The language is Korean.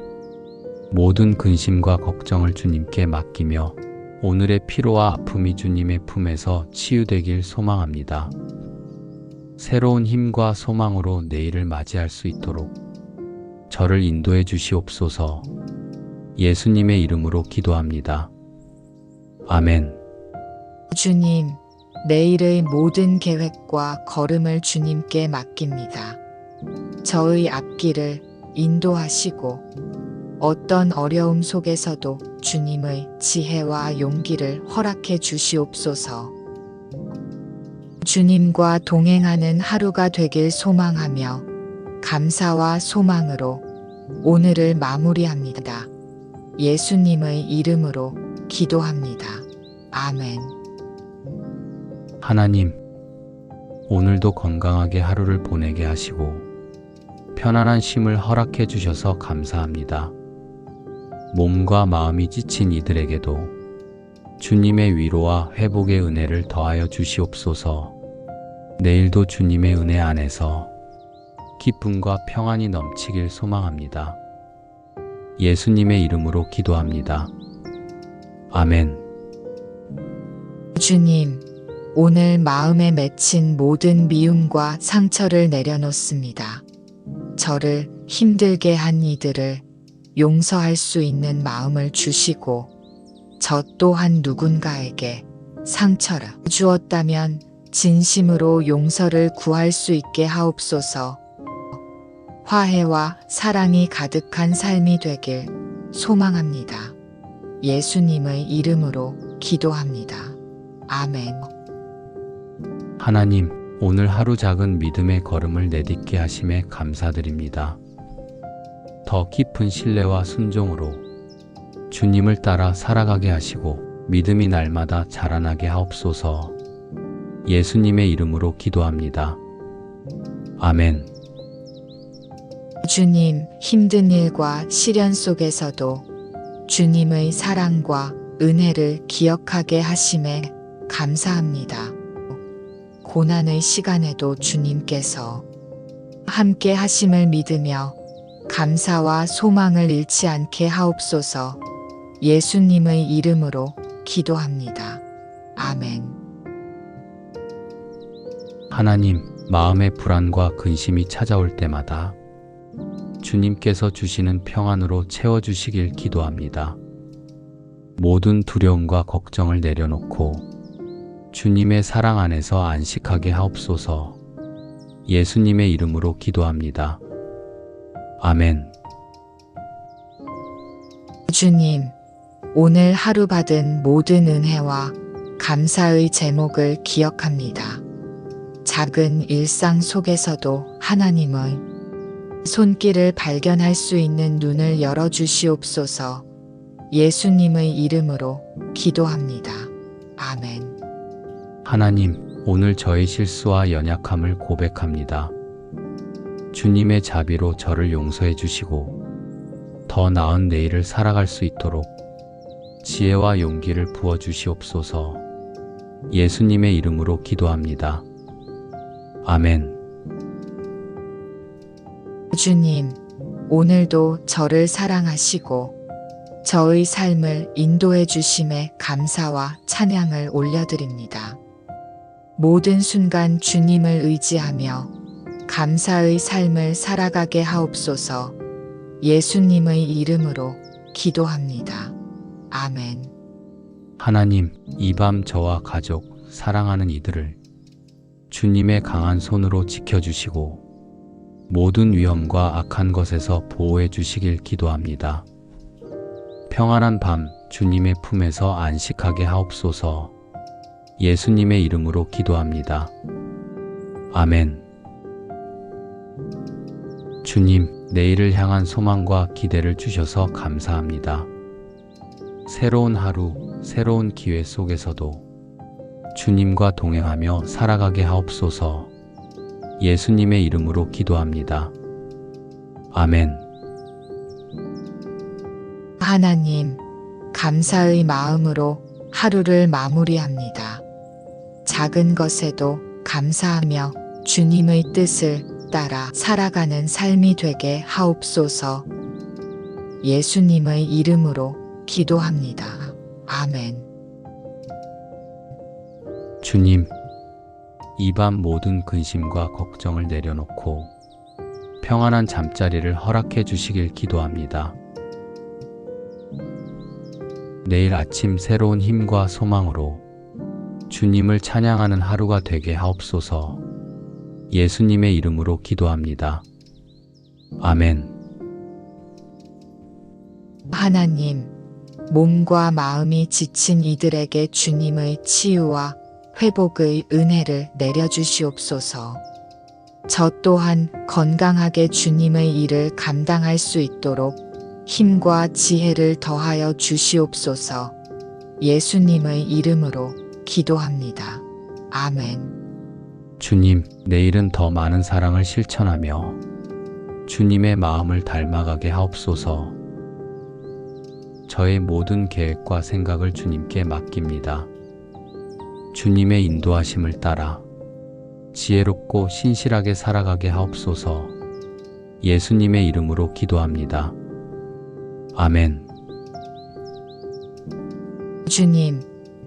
모든 근심과 걱정을 주님께 맡기며 오늘의 피로와 아픔이 주님의 품에서 치유되길 소망합니다. 새로운 힘과 소망으로 내일을 맞이할 수 있도록 저를 인도해 주시옵소서 예수님의 이름으로 기도합니다. 아멘. 주님, 내일의 모든 계획과 걸음을 주님께 맡깁니다. 저의 앞길을 인도하시고 어떤 어려움 속에서도 주님의 지혜와 용기를 허락해 주시옵소서. 주님과 동행하는 하루가 되길 소망하며 감사와 소망으로 오늘을 마무리합니다. 예수님의 이름으로 기도합니다. 아멘. 하나님, 오늘도 건강하게 하루를 보내게 하시고 편안한 쉼을 허락해 주셔서 감사합니다. 몸과 마음이 지친 이들에게도 주님의 위로와 회복의 은혜를 더하여 주시옵소서. 내일도 주님의 은혜 안에서 기쁨과 평안이 넘치길 소망합니다. 예수님의 이름으로 기도합니다. 아멘. 주님, 오늘 마음에 맺힌 모든 미움과 상처를 내려놓습니다. 저를 힘들게 한 이들을 용서할 수 있는 마음을 주시고, 저 또한 누군가에게 상처를 주었다면 진심으로 용서를 구할 수 있게 하옵소서. 화해와 사랑이 가득한 삶이 되길 소망합니다. 예수님의 이름으로 기도합니다. 아멘. 하나님, 오늘 하루 작은 믿음의 걸음을 내딛게 하심에 감사드립니다. 더 깊은 신뢰와 순종으로 주님을 따라 살아가게 하시고 믿음이 날마다 자라나게 하옵소서 예수님의 이름으로 기도합니다. 아멘. 주님, 힘든 일과 시련 속에서도 주님의 사랑과 은혜를 기억하게 하심에 감사합니다. 고난의 시간에도 주님께서 함께 하심을 믿으며 감사와 소망을 잃지 않게 하옵소서 예수님의 이름으로 기도합니다. 아멘. 하나님, 마음의 불안과 근심이 찾아올 때마다 주님께서 주시는 평안으로 채워주시길 기도합니다. 모든 두려움과 걱정을 내려놓고 주님의 사랑 안에서 안식하게 하옵소서 예수님의 이름으로 기도합니다. 아멘. 주님, 오늘 하루 받은 모든 은혜와 감사의 제목을 기억합니다. 작은 일상 속에서도 하나님의 손길을 발견할 수 있는 눈을 열어주시옵소서 예수님의 이름으로 기도합니다. 아멘. 하나님, 오늘 저의 실수와 연약함을 고백합니다. 주님의 자비로 저를 용서해 주시고 더 나은 내일을 살아갈 수 있도록 지혜와 용기를 부어 주시옵소서. 예수님의 이름으로 기도합니다. 아멘. 주님, 오늘도 저를 사랑하시고 저의 삶을 인도해 주심에 감사와 찬양을 올려드립니다. 모든 순간 주님을 의지하며 감사의 삶을 살아가게 하옵소서 예수님의 이름으로 기도합니다. 아멘. 하나님, 이 밤 저와 가족, 사랑하는 이들을 주님의 강한 손으로 지켜주시고 모든 위험과 악한 것에서 보호해 주시길 기도합니다. 평안한 밤 주님의 품에서 안식하게 하옵소서 예수님의 이름으로 기도합니다. 아멘. 주님, 내일을 향한 소망과 기대를 주셔서 감사합니다. 새로운 하루, 새로운 기회 속에서도 주님과 동행하며 살아가게 하옵소서 예수님의 이름으로 기도합니다. 아멘. 하나님, 감사의 마음으로 하루를 마무리합니다. 작은 것에도 감사하며 주님의 뜻을 따라 살아가는 삶이 되게 하옵소서 예수님의 이름으로 기도합니다. 아멘. 주님, 이밤 모든 근심과 걱정을 내려놓고 평안한 잠자리를 허락해 주시길 기도합니다. 내일 아침 새로운 힘과 소망으로 주님을 찬양하는 하루가 되게 하옵소서 예수님의 이름으로 기도합니다. 아멘. 하나님, 몸과 마음이 지친 이들에게 주님의 치유와 회복의 은혜를 내려주시옵소서. 저 또한 건강하게 주님의 일을 감당할 수 있도록 힘과 지혜를 더하여 주시옵소서. 예수님의 이름으로 기도합니다. 아멘. 주님, 내일은 더 많은 사랑을 실천하며 주님의 마음을 닮아가게 하옵소서. 저의 모든 계획과 생각을 주님께 맡깁니다. 주님의 인도하심을 따라 지혜롭고 신실하게 살아가게 하옵소서. 예수님의 이름으로 기도합니다. 아멘. 주님,